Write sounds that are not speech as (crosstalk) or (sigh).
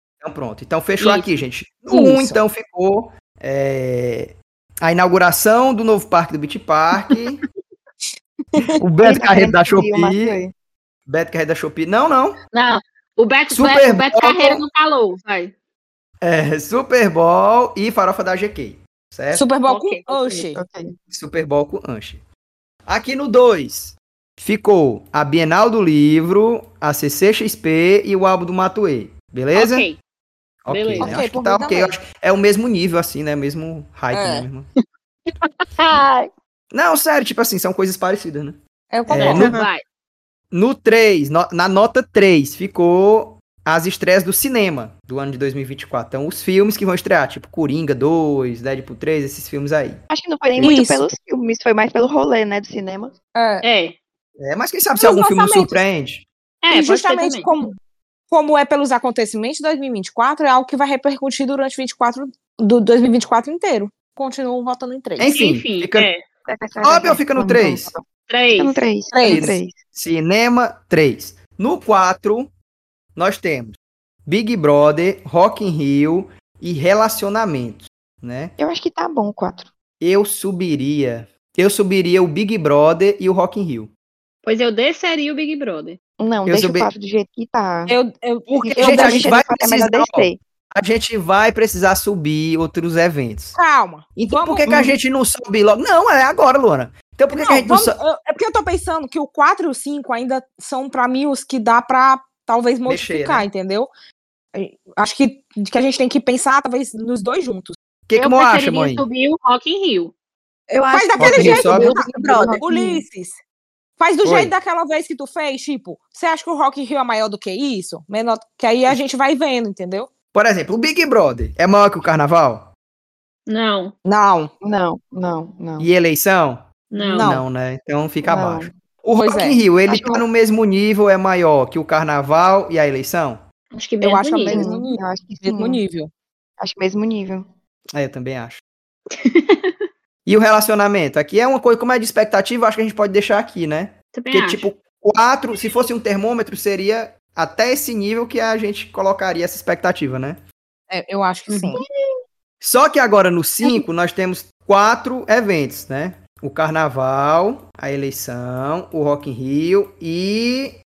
Então pronto. Então fechou Isso. aqui, gente. No 1, Isso. então, ficou é, a inauguração do novo parque do Beach Park. (laughs) o Beto Carreira da Shopee. Shopee. Beto Carreira da Shopee. Não, não. Não, o Beto, Super Beto, o Beto Bowl. Carreira não falou, vai. É, Super Bowl e farofa da GK. Certo? Super Bowl Ok, com ok. Usher. Super Bowl com Anche. Aqui no 2, ficou a Bienal do Livro, a CCXP e o álbum do Matuê. Beleza? Ok. Ok, beleza. né? Ok, acho por que tá mim ok. também. acho que é o mesmo nível, assim, né? Mesmo hype, né? É. Mesmo... Não, sério, tipo assim, são coisas parecidas, né? (laughs) Eu É, concordo. no- Vai. No 3, na nota 3, ficou as estreias do cinema do ano de 2024. Então, os filmes que vão estrear, tipo Coringa 2, Deadpool 3, esses filmes aí. Acho que não foi nem muito Isso. pelos filmes, foi mais pelo rolê, né, do cinema. É. É. É, mas quem sabe se Pelos algum filme nos lançamentos. surpreende? É, e pode ser justamente também. como, como é pelos acontecimentos de 2024, é algo que vai repercutir durante 24, do 2024 inteiro. Continuam votando em três. Enfim, Enfim, fica é. Sobe ou fica no Vamos, vamos, três? vamos. Três. Fica no 3. Três. Cinema 3. No 4, nós temos Big Brother, Rock in Rio e Relacionamentos, né? Eu acho que tá bom o 4. Eu subiria, eu subiria o Big Brother e o Rock in Rio. Pois eu desceria o Big Brother. Não, Eu deixa subi- É o 4 do jeito que tá. Eu, eu, Porque, Eu gente, a acho gente que vai o 4 é melhor precisar, ó, descer. a gente vai precisar subir outros eventos. calma. Então Vamos- por que, que a gente não sobe logo? Não, é agora, Luana. Então por que, que a Não, gente não vamos- sobe? eu- é porque eu tô pensando que o 4 e o 5 ainda são, pra mim, os que dá pra talvez Mexer, né? modificar, entendeu? É, Acho que, que a gente tem que pensar, talvez, nos dois juntos. O que, que eu tu acha, preferiria mãe? subir o Rock in Rio. Eu Mas acho daquele Rock in Rio jeito, sobe? viu? tá? Brother. Ulisses, faz do Oi. jeito daquela vez que tu fez, tipo, você acha que o Rock in Rio é maior do que isso? (laughs) Menor, que aí a gente vai vendo, entendeu? Por exemplo, o Big Brother é maior que o Carnaval? Não, Não. Não, não, não. E eleição? não. Não, né? Então fica Não. abaixo. O Pois Rock é. in Rio, ele Acho tá no mesmo nível, é maior que o carnaval e a eleição? Acho que é mesmo acho a nível. mesma- mesmo Sim, nível. Eu acho que mesmo sim. nível. Acho que mesmo nível. É, eu também (laughs) acho. e o relacionamento? Aqui é uma coisa, como é de expectativa, eu acho que a gente pode deixar aqui, né? Hum, Também Porque, acho. tipo, quatro, se fosse um termômetro, seria até esse nível que a gente colocaria essa expectativa, né? É, eu acho que sim. Só que agora no 5 nós temos quatro eventos, né? O carnaval, a eleição, o Rock in Rio e